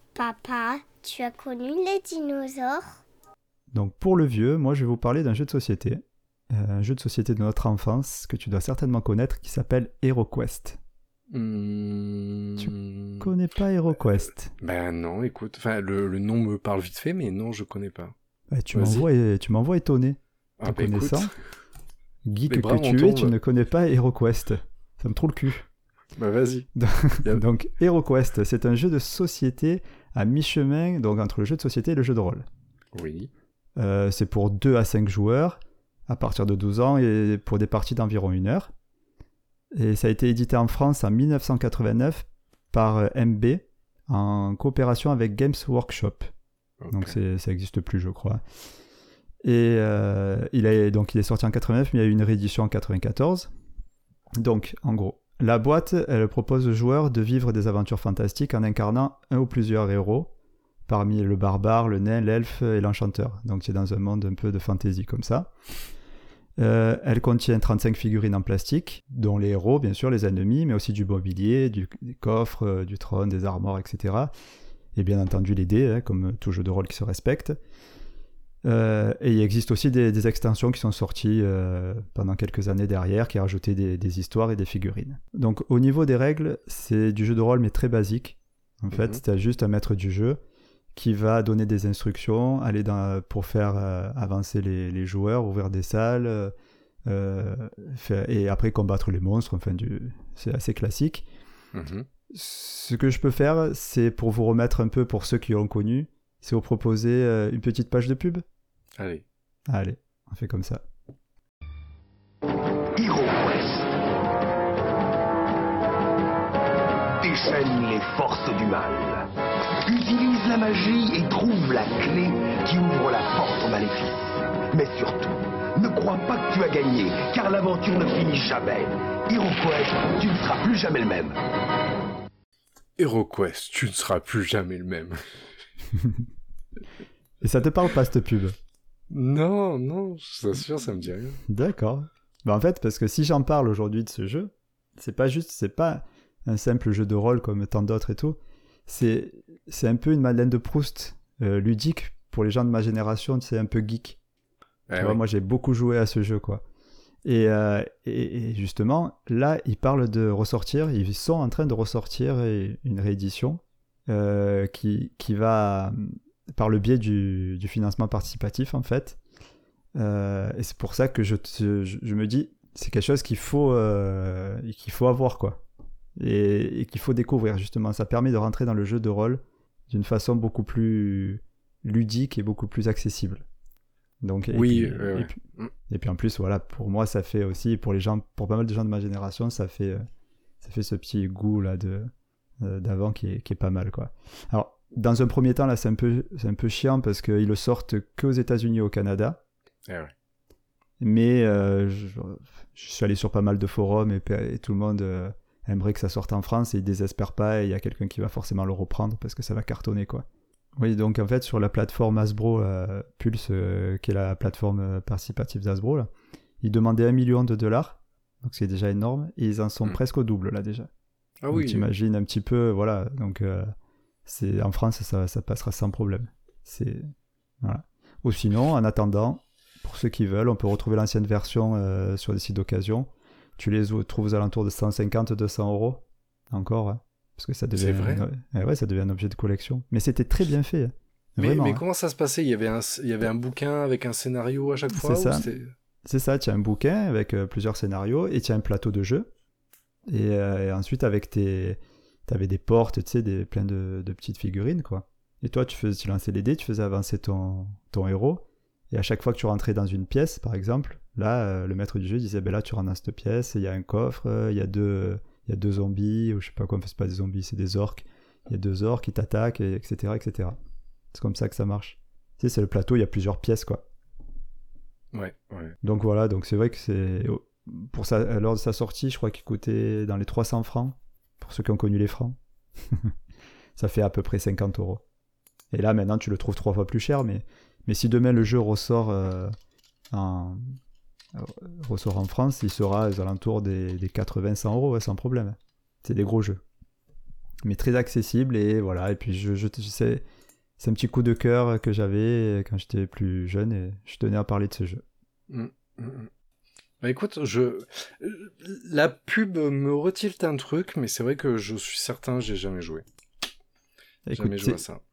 Papa, tu as connu les dinosaures? Donc pour le vieux, moi je vais vous parler d'un jeu de société. Euh, un jeu de société de notre enfance que tu dois certainement connaître qui s'appelle HeroQuest. Hmm... Connais pas HeroQuest Ben non, écoute, enfin le, le nom me parle vite fait, mais non, je connais pas. Tu m'envoies tu m'envoies étonné. Ah Te bah connaissant Geek bras que tu es, tu ne connais pas HeroQuest. Ça me trouve le cul. bah vas-y. Donc HeroQuest, c'est un jeu de société à mi-chemin donc entre le jeu de société et le jeu de rôle. Oui. Euh, c'est pour 2 à 5 joueurs à partir de 12 ans et pour des parties d'environ une heure. Et ça a été édité en France en 1989 par euh, MB en coopération avec Games Workshop. ok. Donc c'est- ça n'existe plus, je crois. Et euh, il, est, donc il est sorti en 89, mais il y a eu une réédition en 94. Donc, en gros, la boîte, elle propose aux joueurs de vivre des aventures fantastiques en incarnant un ou plusieurs héros, parmi le barbare, le nain, l'elfe et l'enchanteur. Donc c'est dans un monde un peu de fantasy comme ça. Euh, elle contient 35 figurines en plastique, dont les héros, bien sûr, les ennemis, mais aussi du mobilier, du, des coffres, euh, du trône, des armoires, etc. Et bien entendu les dés, hein, comme tout jeu de rôle qui se respecte. Euh, et il existe aussi des, des extensions qui sont sorties pendant quelques années derrière, qui rajoutaient des, des histoires et des figurines. Donc au niveau des règles, c'est du jeu de rôle mais très basique. En fait, Mhm. tu as juste un maître du jeu qui va donner des instructions, aller dans, pour faire euh, avancer les, les joueurs, ouvrir des salles, euh, euh, faire- et après combattre les monstres. Enfin, c'est assez classique. Mhm. Ce que je peux faire, c'est pour vous remettre un peu pour ceux qui l'ont connu, c'est vous proposer euh, une petite page de pub. Allez. Allez, on fait comme ça. HeroQuest. Déchaîne les forces du mal. Utilise la magie et trouve la clé qui ouvre la porte au maléfice. Mais surtout, Ne crois pas que tu as gagné, car l'aventure ne finit jamais. HeroQuest, tu ne seras plus jamais le même. HeroQuest, tu ne seras plus jamais le même. Et ça te parle pas cette pub? Non, non, je t'assure, ça me dit rien. D'accord. Bah en fait, parce que si j'en parle aujourd'hui de ce jeu, c'est pas juste, c'est pas un simple jeu de rôle comme tant d'autres et tout. C'est, c'est un peu une Madeleine de Proust euh, ludique pour les gens de ma génération, c'est un peu geek. Eh Tu vois, oui. moi j'ai beaucoup joué à ce jeu quoi. Et, euh, et- et justement, là, ils parlent de ressortir, ils sont en train de ressortir une réédition euh, qui, qui va par le biais du, du financement participatif en fait. Et c'est pour ça que je, te- je, je me dis, c'est quelque chose qu'il faut, qu'il faut avoir quoi. Et, et qu'il faut découvrir justement. Ça permet de rentrer dans le jeu de rôle d'une façon beaucoup plus ludique et beaucoup plus accessible. Donc, et Oui, puis- et puis- Mm. et puis en plus, voilà, pour moi, ça fait aussi, pour les gens, pour pas mal de gens de ma génération, ça fait, euh, ça fait ce petit goût là de euh, d'avant qui est, qui est pas mal quoi. Alors, dans un premier temps là, c'est un peu, c'est un peu chiant parce qu'ils le sortent que aux États-Unis et au Canada. Eh ouais. Mais euh, je, je suis allé sur pas mal de forums et, et tout le monde euh, aimerait que ça sorte en France et ils désespèrent pas et il y a quelqu'un qui va forcément le reprendre parce que ça va cartonner quoi. Oui, donc en fait sur la plateforme Hasbro euh, Pulse, euh, qui est la plateforme euh, participative d'Hasbro, là, ils demandaient un million de dollars, donc c'est déjà énorme, et ils en sont Mm. presque au double là déjà. Ah Donc, oui. T'imagines un petit peu, voilà. Donc, euh, c'est en France, ça, ça passera sans problème. C'est voilà. Ou sinon, en attendant, pour ceux qui veulent, on peut retrouver l'ancienne version sur des sites d'occasion. Tu les ou- trouves aux alentours de 150-200 euros. Encore, hein, parce que ça devient. Vrai ouais, ouais, ça devient un objet de collection. Mais c'était très bien fait. hein. Mais, Vraiment. mais hein. comment ça se passait? Il y, avait un, il y avait un bouquin avec un scénario à chaque fois C'est ça. C'est ça, tu as un bouquin avec euh, plusieurs scénarios et tu as un plateau de jeu. Et, euh, et ensuite, avec tes. Tu avais des portes, tu sais, des, plein de, de petites figurines, quoi. Et toi, tu, faisais, tu lançais les dés, tu faisais avancer ton, ton héros. Et à chaque fois que tu rentrais dans une pièce, par exemple, là, euh, le maître du jeu disait ben là, tu rentres dans cette pièce, il y a un coffre, euh, il y a deux, il y a deux zombies, ou je sais pas quoi, c'est pas des zombies, c'est des orques. Il y a deux orques qui t'attaquent, et etc., etc. C'est comme ça que ça marche. Tu sais, c'est le plateau, il y a plusieurs pièces, quoi. Ouais, ouais. Donc voilà, donc c'est vrai que c'est pour ça lors de sa sortie, je crois qu'il coûtait dans les 300 francs pour ceux qui ont connu les francs. ça fait à peu près 50 euros. Et là maintenant tu le trouves trois fois plus cher, mais mais si demain le jeu ressort euh, en ressort en France, il sera aux alentours des, des 80-100 euros ouais, sans problème. C'est des gros jeux, mais très accessible et voilà. Et puis je, je, je sais, c'est un petit coup de cœur que j'avais quand j'étais plus jeune et je tenais à parler de ce jeu. Mm, mm. Bah écoute, je la pub me retilte un truc, mais c'est vrai que je suis certain, j'ai jamais joué. Écoute, jamais joué à ça.